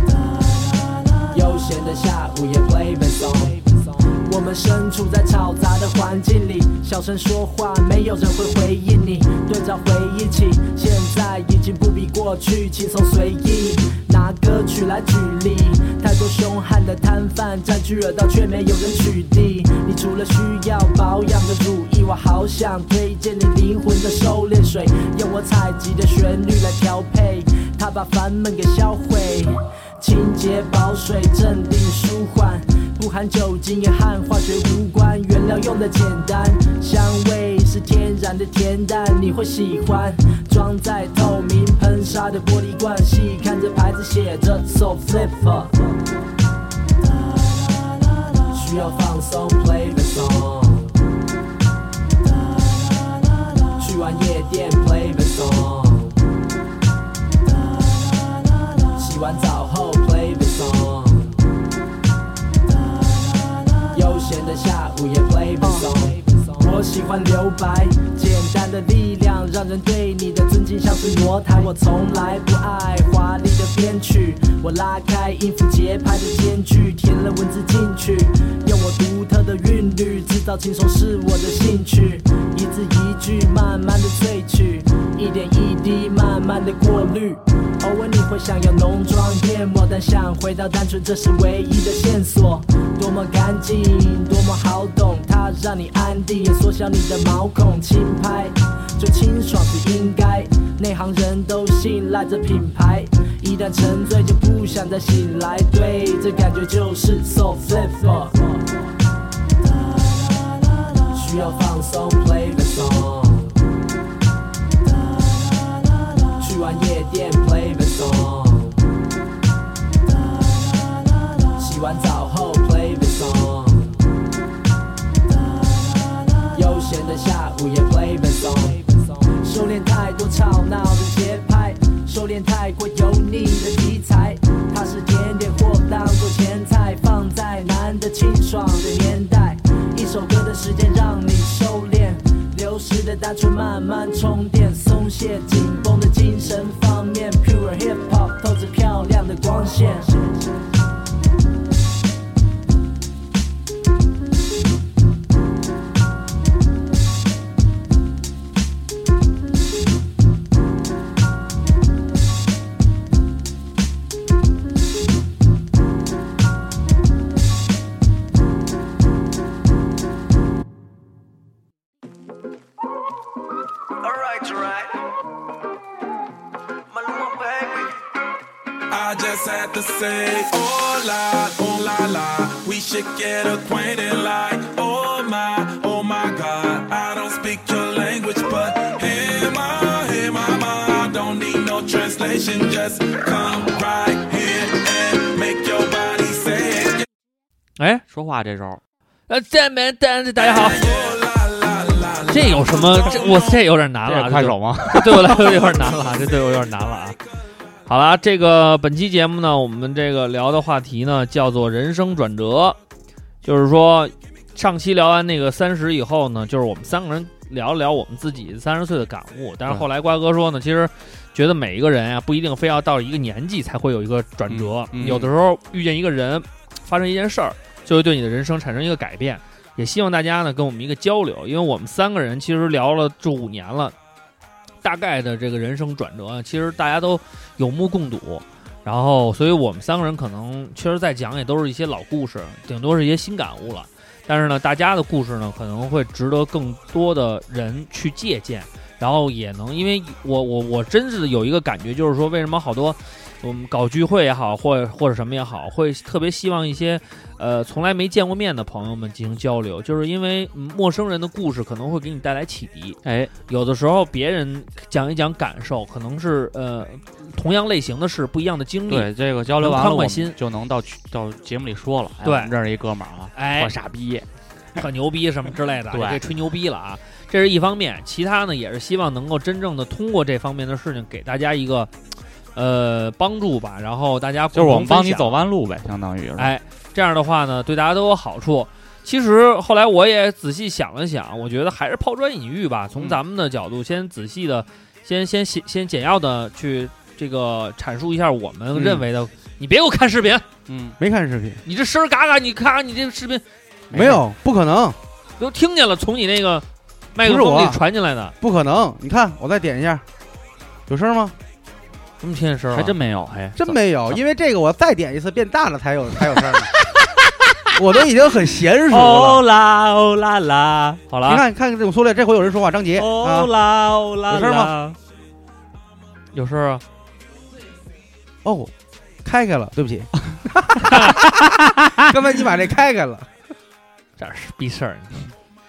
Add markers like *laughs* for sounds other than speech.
悠闲的下午也 play the song。我们身处在嘈杂的环境里，小声说话，没有人会回应你。对照回忆起，现在已经不比过去轻松随意。拿歌曲来举例，太多凶悍的摊贩占据热道，却没有人取缔。你除了需要保养的乳液，我好想推荐你灵魂的收敛水，用我采集的旋律来调配，它把烦闷给销毁。清洁保水镇定舒缓，不含酒精也和化学无关，原料用的简单，香味是天然的恬淡，你会喜欢。装在透明喷砂的玻璃罐，细看这牌子写着 So Flipper，需要放松 Play the song，去完夜店 Play the song。洗完澡后 play the song，悠闲的下午也 play the song。我喜欢留白，简单的力量让人对你的尊敬像是挪台。我从来不爱华丽的编曲，我拉开音符节拍的间距，填了文字进去，用我独特的韵律制造轻松是我的兴趣。一字一句慢慢的萃取，一点一滴慢慢的过滤。偶尔你会想要浓妆艳抹，但想回到单纯，这是唯一的线索。多么干净，多么好懂，它让你安定，也缩小你的毛孔。轻拍就清爽是应该，内行人都信赖这品牌。一旦沉醉就不想再醒来，对，这感觉就是 so flip flop。需要放松，play the song。去完夜店 play the song，洗完澡后 play the song，悠闲的下午也 play the song，收敛太多吵闹的节拍，收敛太过油腻的题材，它是甜点或当做前菜，放在难得清爽的年代，一首歌的时间让你收敛。流失的单纯慢慢充电，松懈紧绷的精神方面，pure hip hop 透着漂亮的光线。 Alright, alright. Maluma, baby. I just had to say, oh la, oh la la. We should get acquainted like, oh my, oh my god. I don't speak your language, but hear my, hear my mind. Don't need no translation, just come right here and make your body say it. 哎， *laughs* 说话这时候呃，下面大大家好， Oh la la la la. 这有什么？这我这有点难了这啊，是快手吗？ *laughs* 这对我来说有点难了啊，这对我有点难了啊。好啦，这个本期节目呢，我们这个聊的话题呢叫做人生转折，就是说上期聊完那个三十以后呢，就是我们三个人聊了聊我们自己三十岁的感悟。但是后来瓜哥说呢，其实觉得每一个人啊，不一定非要到一个年纪才会有一个转折，嗯嗯有的时候遇见一个人，发生一件事儿，就会对你的人生产生一个改变。也希望大家呢跟我们一个交流，因为我们三个人其实聊了这五年了，大概的这个人生转折啊，其实大家都有目共睹。然后，所以我们三个人可能其实，在讲也都是一些老故事，顶多是一些新感悟了。但是呢，大家的故事呢，可能会值得更多的人去借鉴，然后也能，因为我我我真是有一个感觉，就是说，为什么好多我们搞聚会也好，或或者什么也好，会特别希望一些呃从来没见过面的朋友们进行交流，就是因为嗯陌生人的故事可能会给你带来启迪，哎，有的时候别人讲一讲感受，可能是呃同样类型的事，不一样的经历。对这个交流能完宽了，我宽们心就能到群到节目里说了。哎对我们认识一哥们儿啊，哎特，傻逼，特牛逼什么之类的，对也可以吹牛逼了啊。这是一方面，其他呢也是希望能够真正的通过这方面的事情给大家一个呃帮助吧，然后大家就是我们共同帮分你享走弯路呗，相当嗯于是吧。哎，这样的话呢，对大家都有好处。其实后来我也仔细想了想，我觉得还是抛砖引玉吧，从嗯咱们的角度先仔细的，先先先先简要的去这个阐述一下我们嗯认为的。你别给我看视频，嗯，没看视频，你这声儿嘎嘎，你咔，你这视频没有，不可能，都听见了，从你那个麦克不是我啊风里传进来的，不可能。你看，我再点一下，有声吗？这么听见声儿了啊还真没有，哎，真没有，怎因为这个我再点一次变大了才 *laughs* 有才有声儿呢。我都已经很娴熟哦了。啦哦啦啦，好你了，啊看，看这种缩略，这回有人说话，张杰啊哦，啦哦啦啦，有事儿吗？有事儿啊？哦，开开了，对不 *laughs* 起，刚才你把这开开了，这是逼事儿。你知道吗